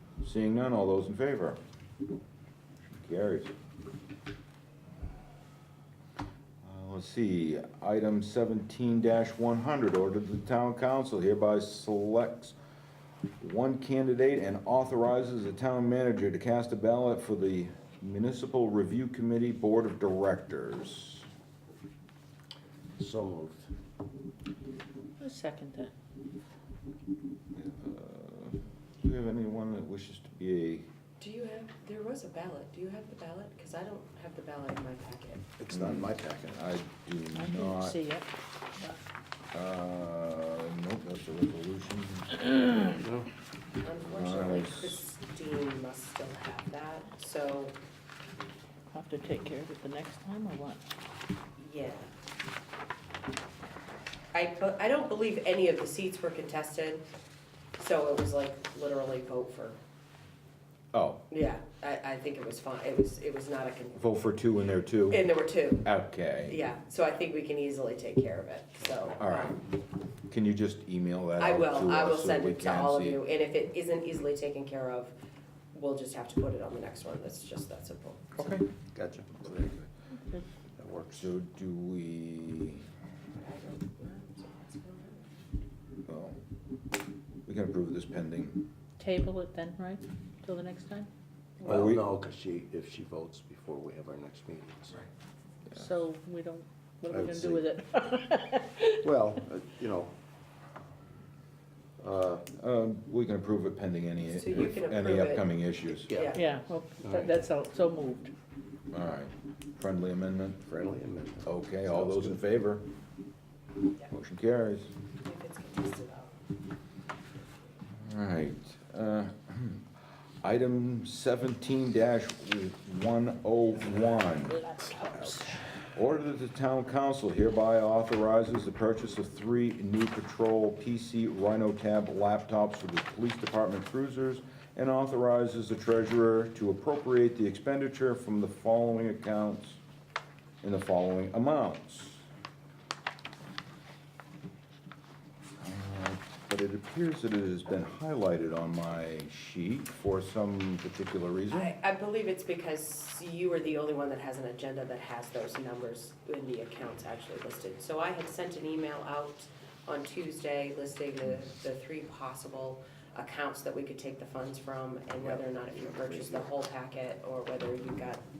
Seeing none, all those in favor? Carries. Uh, Let's see, item seventeen one hundred, order the town council hereby selects one candidate and authorizes the town manager to cast a ballot for the municipal review committee board of directors. So moved. I'll Second that. Uh, Do we have anyone that wishes to be a Do you have, there was a ballot, do you have the ballot? Because I don't have the ballot in my packet. It's not in my packet. I do I didn't not, see it. uh, nope, that's a resolution. Unfortunately, Nice. Christine must still have that, so, Have to take care of it the next time or what? yeah. I, but I don't believe any of the seats were contested, so it was like literally vote for, Oh, yeah, I, I think it was fine, it was, it was not a, con- vote for two in there too? and there were two, Okay. yeah, so I think we can easily take care of it, so. um, All right. Can you just email that I out to us? will, I will so that send we it to can all of see you, and if it isn't easily taken care of, we'll just have to put it on the next one, that's just that simple. Okay. Gotcha. Very good. That works. So do we, well, we can approve this pending. Table it then, right? Till the next time? Well, we- no, because she, if she votes before we have our next meeting. so. Yeah. So we don't, what are I would we gonna say- do with it? Well, uh, you know. Uh, Um, we can approve it pending any, So you can approve any it. upcoming issues. yeah, Yeah, well, All that- right. that's all, so moved. All right. Friendly amendment? friendly amendment. Okay, all Sounds those in good. favor? Motion carries. If it's contested, I'll- All right. uh, Item seventeen one oh one. Order that the town council hereby authorizes the purchase of three new patrol PC Rhino Tab laptops for the police department cruisers and authorizes the treasurer to appropriate the expenditure from the following accounts in the following amounts. Uh, But it appears that it has been highlighted on my sheet for some particular reason. I, I believe it's because you are the only one that has an agenda that has those numbers in the accounts actually listed. So I had sent an email out on Tuesday listing the, the three possible accounts that we could take the funds from and whether or not if you purchased the whole packet or whether you got,